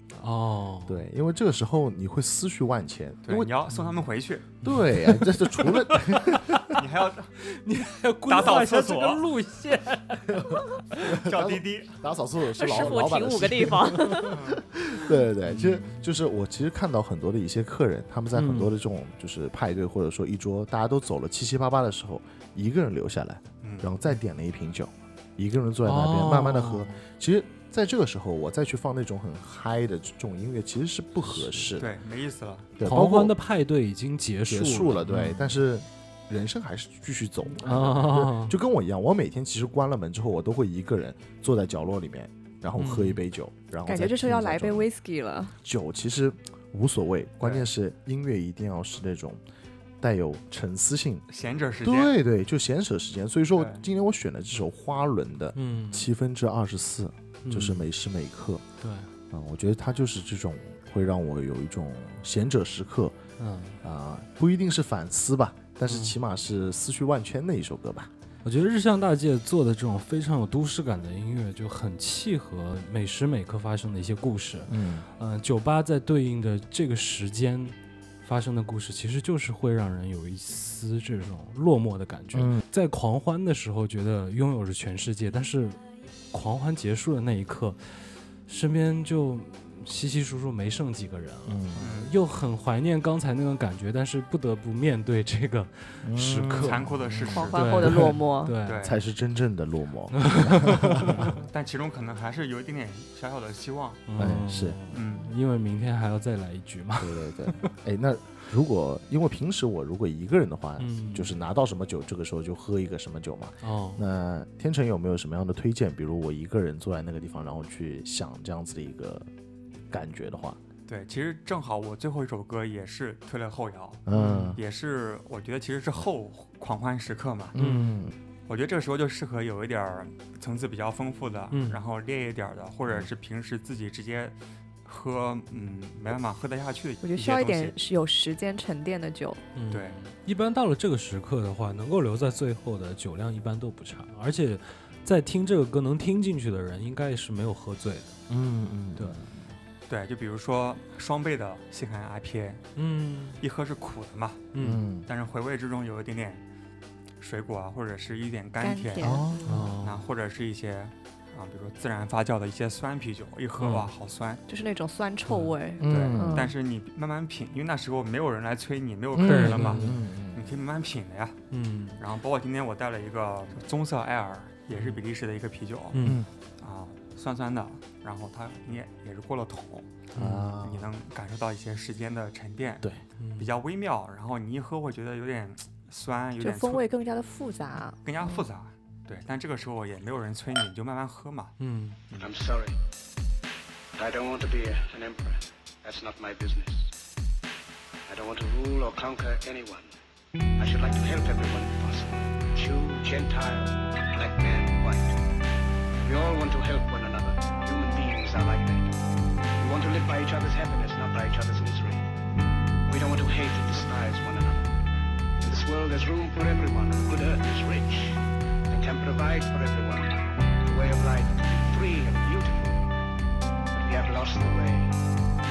哦，对，因为这个时候你会思绪万千，因对，为你要送他们回去，对呀，这是除了 你还要 你还要打扫厕所这个路线，叫滴滴。打扫厕所是老师傅老板的事停五个地方，对对对，其实就是我其实看到很多的一些客人，他们在很多的这种就是派对或者说一桌大家都走了七七八八的时候，一个人留下来，嗯，然后再点了一瓶酒，一个人坐在那边慢慢的喝。哦。其实，在这个时候我再去放那种很嗨的这种音乐，其实是不合适的。对，没意思了。对，狂欢的派对已经结束结束了，对嗯，但是人生还是继续走 就跟我一样，我每天其实关了门之后，我都会一个人坐在角落里面，然后喝一杯酒，然后感觉这时候要来一杯听一下这种 whisky 了。酒其实无所谓，关键是音乐一定要是那种带有沉思性。闲者时间，对对，就闲扯时间。所以说今天我选的这首花轮的嗯，七分之二十四，就是嗯每时每刻对，啊、我觉得它就是这种会让我有一种贤者时刻嗯。啊、不一定是反思吧，但是嗯起码是思绪万千的一首歌吧。我觉得日向大介做的这种非常有都市感的音乐，就很契合每时每刻发生的一些故事。嗯，嗯、酒吧在对应的这个时间发生的故事，其实就是会让人有一丝这种落寞的感觉。嗯在狂欢的时候，觉得拥有着全世界，但是狂欢结束的那一刻，身边就稀稀疏疏没剩几个人了。又很怀念刚才那种感觉，但是不得不面对这个时刻。残酷的事实。狂欢后的落寞，对，对，才是真正的落寞。但其中可能还是有一点点小小的希望。嗯是嗯，因为明天还要再来一局嘛。对对对，哎，那如果因为平时我如果一个人的话，嗯。就是拿到什么酒，这个时候就喝一个什么酒嘛。哦，那天成有没有什么样的推荐？比如我一个人坐在那个地方，然后去想这样子的一个感觉的话，对，其实正好我最后一首歌也是推了后摇，嗯。也是我觉得其实是后狂欢时刻嘛。嗯。我觉得这个时候就适合有一点层次比较丰富的，嗯。然后烈一点儿的，或者是平时自己直接喝，嗯，没办法喝得下去我觉得需要一点是有时间沉淀的酒。嗯对，一般到了这个时刻的话，能够留在最后的酒量一般都不差，而且在听这个歌能听进去的人，应该也是没有喝醉的。嗯嗯，对，对，就比如说双倍的西海岸 IPA，嗯一喝是苦的嘛，嗯嗯但是回味之中有一点点水果啊，或者是一点甘甜，甘甜哦，那哦，或者是一些啊，比如说自然发酵的一些酸啤酒，一喝嗯哇好酸，就是那种酸臭味。对，嗯但是你慢慢品，因为那时候没有人来催你，没有客嗯人了嘛，嗯你可以慢慢品的呀。嗯然后包括今天我带了一个棕色艾尔，也是比利时的一个啤酒，嗯啊，酸酸的，然后它你也也是过了桶，嗯啊你能感受到一些时间的沉淀，对嗯比较微妙。然后你一喝会觉得有点酸，有就点醋风味更加的复杂。更加复杂。对，但这个时候也没有人催你，你就慢慢喝嘛。嗯。I'm sorry. I don't want to be an emperor. That's not my business. I don't want to rule or conquer anyone. I should like to help everyone if possible. Jew, Gentile, black man, white. We all want to help one another. Human beings are like that. We want to live by each other's happiness, not by each other's misery. We don't want to hate and despise one another. In this world, there's room for everyone, and good earth is rich can provide for everyone a way of life that is free and beautiful. But we have lost the way.